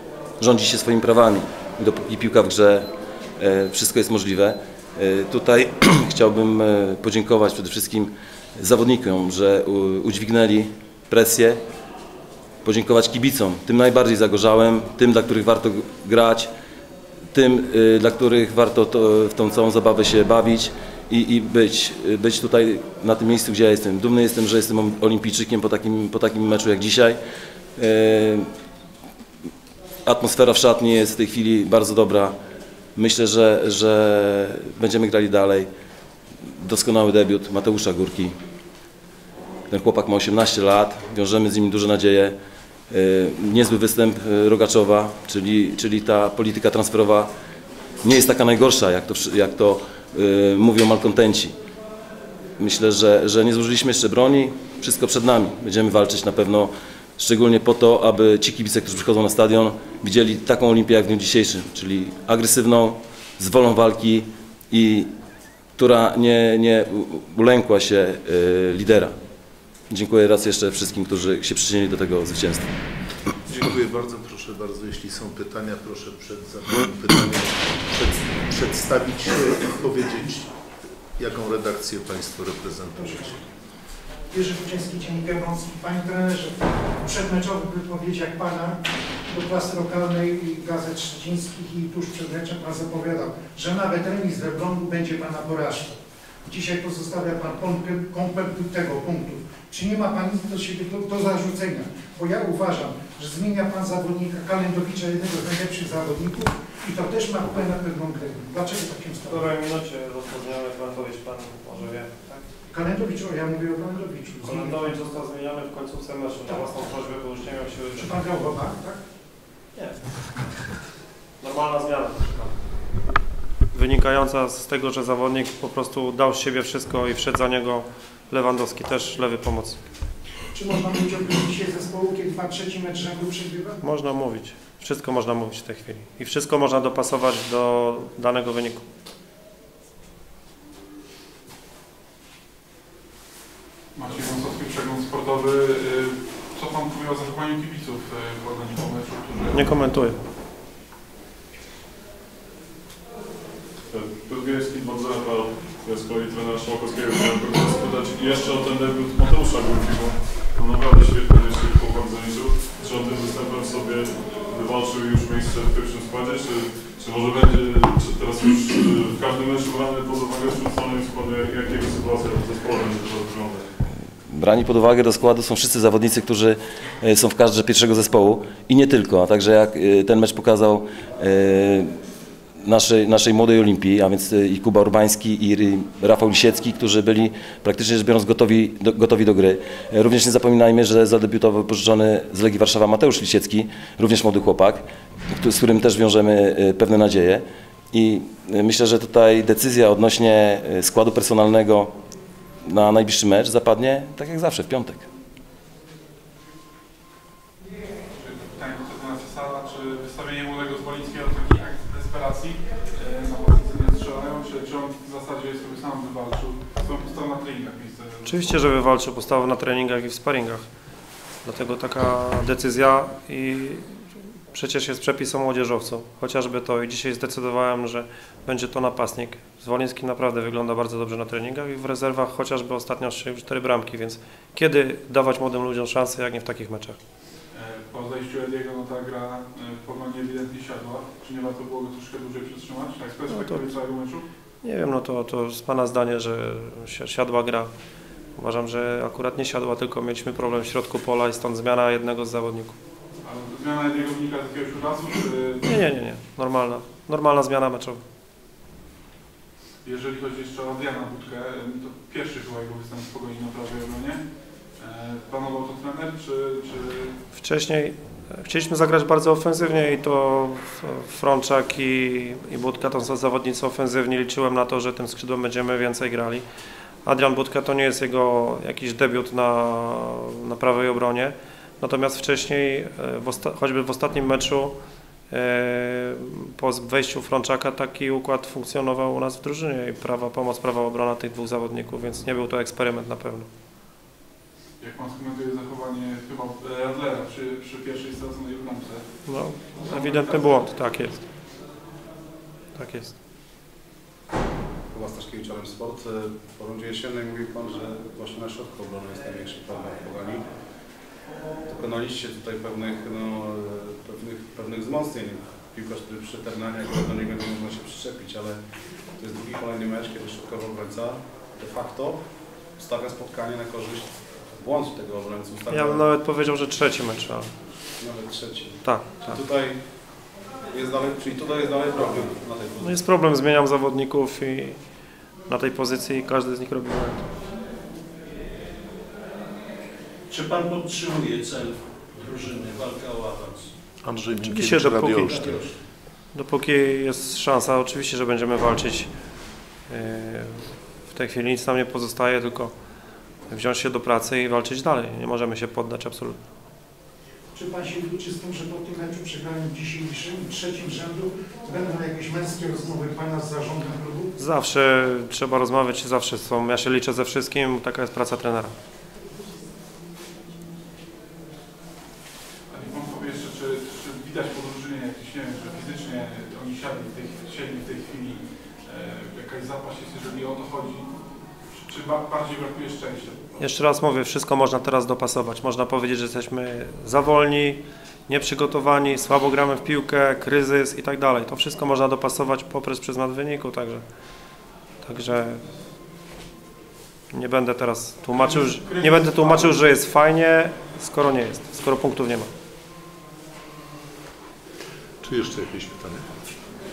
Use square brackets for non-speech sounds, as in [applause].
rządzi się swoimi prawami. Dopóki piłka w grze, e, wszystko jest możliwe. E, Tutaj [clears throat] chciałbym e, podziękować przede wszystkim zawodnikom, że udźwignęli presję. Podziękować kibicom, tym najbardziej zagorzałem, tym, dla których warto grać, tym, y, dla których warto to, w tą całą zabawę się bawić i, i być, być tutaj na tym miejscu, gdzie ja jestem. Dumny jestem, że jestem olimpijczykiem po takim, po takim meczu jak dzisiaj. Y, Atmosfera w szatni jest w tej chwili bardzo dobra. Myślę, że, że będziemy grali dalej. Doskonały debiut Mateusza Górki. Ten chłopak ma 18 lat, wiążemy z nim duże nadzieje. Y, Niezły występ y, Rogaczowa, czyli, czyli ta polityka transferowa nie jest taka najgorsza, jak to, jak to y, mówią malkontenci. Myślę, że, że nie zużyliśmy jeszcze broni, wszystko przed nami. Będziemy walczyć na pewno, szczególnie po to, aby ci kibice, którzy przychodzą na stadion, widzieli taką Olimpię jak w dniu dzisiejszym, czyli agresywną, z wolą walki i która nie, nie ulękła się y, lidera. Dziękuję raz jeszcze wszystkim, którzy się przyczynili do tego zwycięstwa. Dziękuję bardzo. Proszę bardzo, jeśli są pytania, proszę przed zadaniem pytania przed, przedstawić się i powiedzieć, jaką redakcję Państwo reprezentujecie. Jerzy Kuczyński, Dziennik Elbląski. Panie trenerze, w przedmeczowych wypowiedziach Pana do prasy lokalnej gazet szczecińskich i tuż przed meczem Pan zapowiadał, że nawet remis w Elblągu będzie Pana porażką. Dzisiaj pozostawia Pan komplet- komplet tego punktu. Czy nie ma Pan nic do siebie do, do zarzucenia? Bo ja uważam, że zmienia Pan zawodnika Kalendowicza, jednego z najlepszych zawodników i to też ma wpływ na pewną grę. Dlaczego tak się W której minucie rozpoczynamy Kolendowicz, Pan może wie. Tak? Kalendowicz, o ja mówię o Kalendowiczu. Kolendowicz został zmieniony w końcówce meczu na własną prośbę, bo już nie miał siły. Czy Pan grał w tak? Nie. Normalna zmiana. proszę pana. Wynikająca z tego, że zawodnik po prostu dał z siebie wszystko i wszedł za niego Lewandowski, też lewy pomoc. Czy można mówić o kryzysie zespołu, kiedy pan trzeci mecz rzędu przegrywa? Można mówić. Wszystko można mówić w tej chwili. I wszystko można dopasować do danego wyniku. Maciej Wąsowski, przegląd sportowy. Y, Co Pan powie o zachowaniu kibiców y, w organie po meczu, którzy... Nie komentuję. Podgórski Bodzera, ja z kolei trenera Szłakowskiego chciałem tylko spytać jeszcze o ten debiut Mateusza Górki, bo to naprawdę świetny wyścig chłopak zaliczył. Czy on tym występem sobie wywalczył już miejsce w pierwszym składzie, czy, czy może będzie, czy teraz już y, w każdym meczu brany pod uwagę w rzuconym składzie, jak jego sytuacja w zespole będzie teraz wyglądać? Brani pod uwagę do składu są wszyscy zawodnicy, którzy e, są w kadrze pierwszego zespołu i nie tylko. A także jak e, ten mecz pokazał, naszej, naszej młodej Olimpii, a więc y, i Kuba Urbański i Rafał Lisiecki, którzy byli praktycznie rzecz biorąc gotowi do, gotowi do gry. Również nie zapominajmy, że zadebiutował pożyczony z Legii Warszawa Mateusz Lisiecki, również młody chłopak, z którym też wiążemy y, pewne nadzieje. I y, myślę, że tutaj decyzja odnośnie składu personalnego na najbliższy mecz zapadnie tak jak zawsze w piątek. Pytanie do trenera Cesara, czy wystawienie młodego Zwolickiego to taki akt desperacji e, na pozycji niestrzeloną, czy, czy on w zasadzie sobie sam wywalczył swoją postawę na treningach miejsce? Oczywiście, że wywalczył postawę na treningach i w sparingach. Dlatego taka decyzja i przecież jest przepis o młodzieżowcu. Chociażby to i dzisiaj zdecydowałem, że będzie to napastnik. Zwoliński naprawdę wygląda bardzo dobrze na treningach i w rezerwach chociażby ostatnio strzelił cztery bramki, więc kiedy dawać młodym ludziom szansę, jak nie w takich meczach? E, Po zejściu Ediego, no ta gra e, ewidentnie siadła. Czy nie warto było go troszkę dłużej przytrzymać? Tak z perspektywy całego meczu? Nie wiem, no to, to jest Pana zdanie, że si- siadła gra. Uważam, że akurat nie siadła, tylko mieliśmy problem w środku pola i stąd zmiana jednego z zawodników. A zmiana Ediego wynika z jakiegoś urazu, czy Nie, nie, nie, nie. Normalna. Normalna zmiana meczowa. jeżeli chodzi jeszcze o Adriana Budkę, to pierwszy chyba jego występ w Pogoni na prawej obronie. E, Planował to trener, czy, czy Wcześniej chcieliśmy zagrać bardzo ofensywnie i to Frączak i, i Budka to są zawodnicy ofensywni. Liczyłem na to, że tym skrzydłem będziemy więcej grali. Adrian Budka to nie jest jego jakiś debiut na, na prawej obronie. Natomiast wcześniej, e, w choćby w ostatnim meczu, e, po wejściu Frączaka taki układ funkcjonował u nas w drużynie i prawa pomoc, prawa obrona tych dwóch zawodników, więc nie był to eksperyment na pewno. Jak pan skomentuje zachowanie chyba e, Adlera przy, przy pierwszej straconej bramce? No, ewidentny błąd, tak jest. Tak jest. Kuba Staszkiewicz, Arem Sport. Po rundzie jesiennej mówił Pan, że właśnie na środku obrony jest największy problem w Pogoni. Dokonaliście tutaj pewnych, no, e, pewnych, pewnych wzmocnień. Piłkarz, który przy Ternanie, akurat do niego nie można się przyczepić, ale to jest drugi kolejny mecz, kiedy środkowy obrońca de facto stawia spotkanie na korzyść błąd tego obrońcy. Ustawia Ja bym nawet powiedział, że trzeci mecz, ale nawet trzeci. tak, Czyli tak. tutaj jest dalej, czyli tutaj jest dalej problem na tej No pozycji. jest problem, zmieniam zawodników i na tej pozycji każdy z nich robi błęd. Czy pan podtrzymuje cel drużyny, walka o awans? Andrzej Oczywiście, dopóki- Radio. Dopóki jest szansa, oczywiście, że będziemy walczyć. Yy, W tej chwili nic nam nie pozostaje, tylko wziąć się do pracy i walczyć dalej. Nie możemy się poddać absolutnie. Czy Pan się liczy z tym, że po tym meczu przegranym dzisiejszym i trzecim rzędu będą jakieś męskie rozmowy Pana z zarządem klubu? Zawsze trzeba rozmawiać, zawsze są. Ja się liczę ze wszystkim, taka jest praca trenera. A niech pan powie jeszcze, czy, czy widać po drużynie jakieś, nie wiem, że fizycznie oni siadli w tej, siedli w tej chwili, e, jakaś zapaść jest, jeżeli o to chodzi, czy, czy ba, bardziej brakuje szczęścia? Jeszcze raz mówię, wszystko można teraz dopasować. Można powiedzieć, że jesteśmy za wolni, nieprzygotowani, słabo gramy w piłkę, kryzys i tak dalej. To wszystko można dopasować poprzez pryzmat wyniku, także, także nie będę teraz tłumaczył, że- nie będę tłumaczył, że jest fajnie, skoro nie jest, skoro punktów nie ma. Czy jeszcze jakieś pytania?